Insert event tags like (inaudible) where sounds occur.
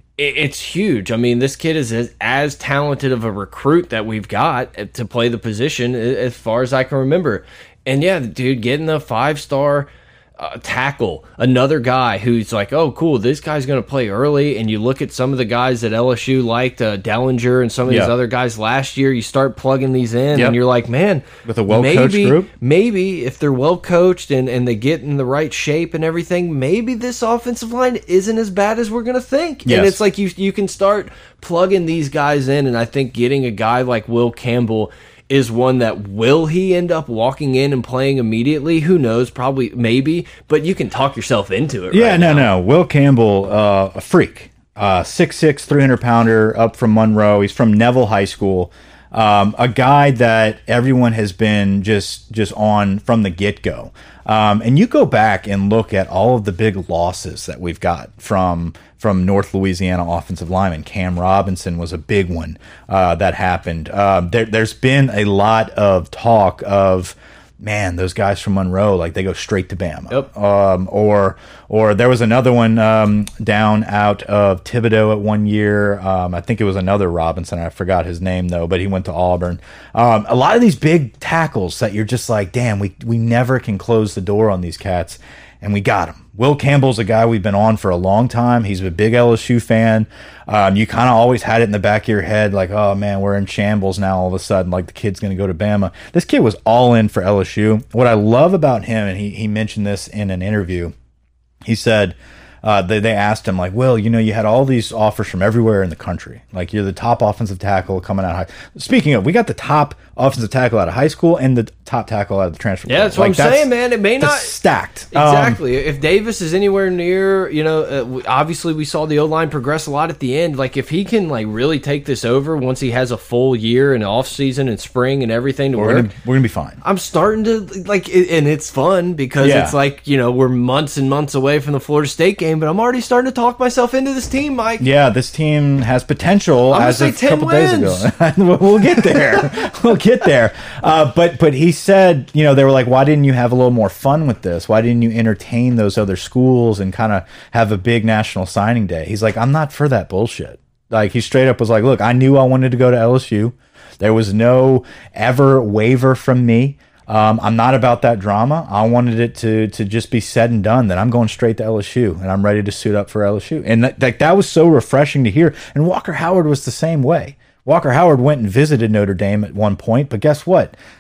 It's huge. I mean, this kid is as, as talented of a recruit that we've got eh, to play the position eh, as far as I can remember. And yeah, dude, getting the five star uh, tackle, another guy who's like, oh, cool, this guy's going to play early. And you look at some of the guys that LSU liked, uh, Dellinger and some of these other guys last year. You start plugging these in, Yep. and you're like, man, With a well-coached group? maybe if they're well coached and, and they get in the right shape and everything, maybe this offensive line isn't as bad as we're gonna think. Yes. And it's like you you can start plugging these guys in, and I think getting a guy like Will Campbell is one that will he end up walking in and playing immediately? Who knows? Probably, maybe, but you can talk yourself into it. Yeah, right no, now. no. Will Campbell, uh, a freak. Uh, 6'6", 300 pounder, up from Monroe. He's from Neville High School. Um, a guy that everyone has been just just on from the get go. Um, and you go back and look at all of the big losses that we've got from from North Louisiana offensive lineman. Cam Robinson was a big one uh, that happened. Um, there, there's been a lot of talk of man, those guys from Monroe, like they go straight to Bama. Yep. Um, or or there was another one um, down out of Thibodaux at one year. Um, I think it was another Robinson. I forgot his name though, but he went to Auburn. Um, a lot of these big tackles that you're just like, damn, we we never can close the door on these cats, and we got him. Will Campbell's a guy we've been on for a long time. He's a big LSU fan. Um, you kind of always had it in the back of your head, like, oh man, we're in shambles now. All of a sudden, like the kid's going to go to Bama. This kid was all in for LSU. What I love about him, and he he mentioned this in an interview, he said uh, they, they asked him like, "Well, you know, you had all these offers from everywhere in the country. Like you're the top offensive tackle coming out of high. Speaking of, we got the top offensive tackle out of high school and the top tackle out of the transfer. Yeah, that's what Like, I'm saying, man. It may not stacked Um, Exactly. if Davis is anywhere near, you know, uh, obviously we saw the O line progress a lot at the end. Like if he can like really take this over once he has a full year and off season and spring and everything to we're work. gonna we're gonna be fine. I'm starting to like, it, and it's fun because Yeah. it's like you know we're months and months away from the Florida State game, but I'm already starting to talk myself into this team, Mike. Yeah, this team has potential I'm as a 10 couple days wins. ago. (laughs) we'll we'll get there. (laughs) we'll get there. Uh, but but he said, you know, they were like, why didn't you have a little more fun with this? Why didn't you entertain those other schools and kind of have a big national signing day? He's like, I'm not for that bullshit. Like he straight up was like, look, I knew I wanted to go to LSU. There was no ever waiver from me. Um, I'm not about that drama. I wanted it to to just be said and done. That I'm going straight to LSU and I'm ready to suit up for LSU. And that that, that was so refreshing to hear. And Walker Howard was the same way. Walker Howard went and visited Notre Dame at one point, but guess what?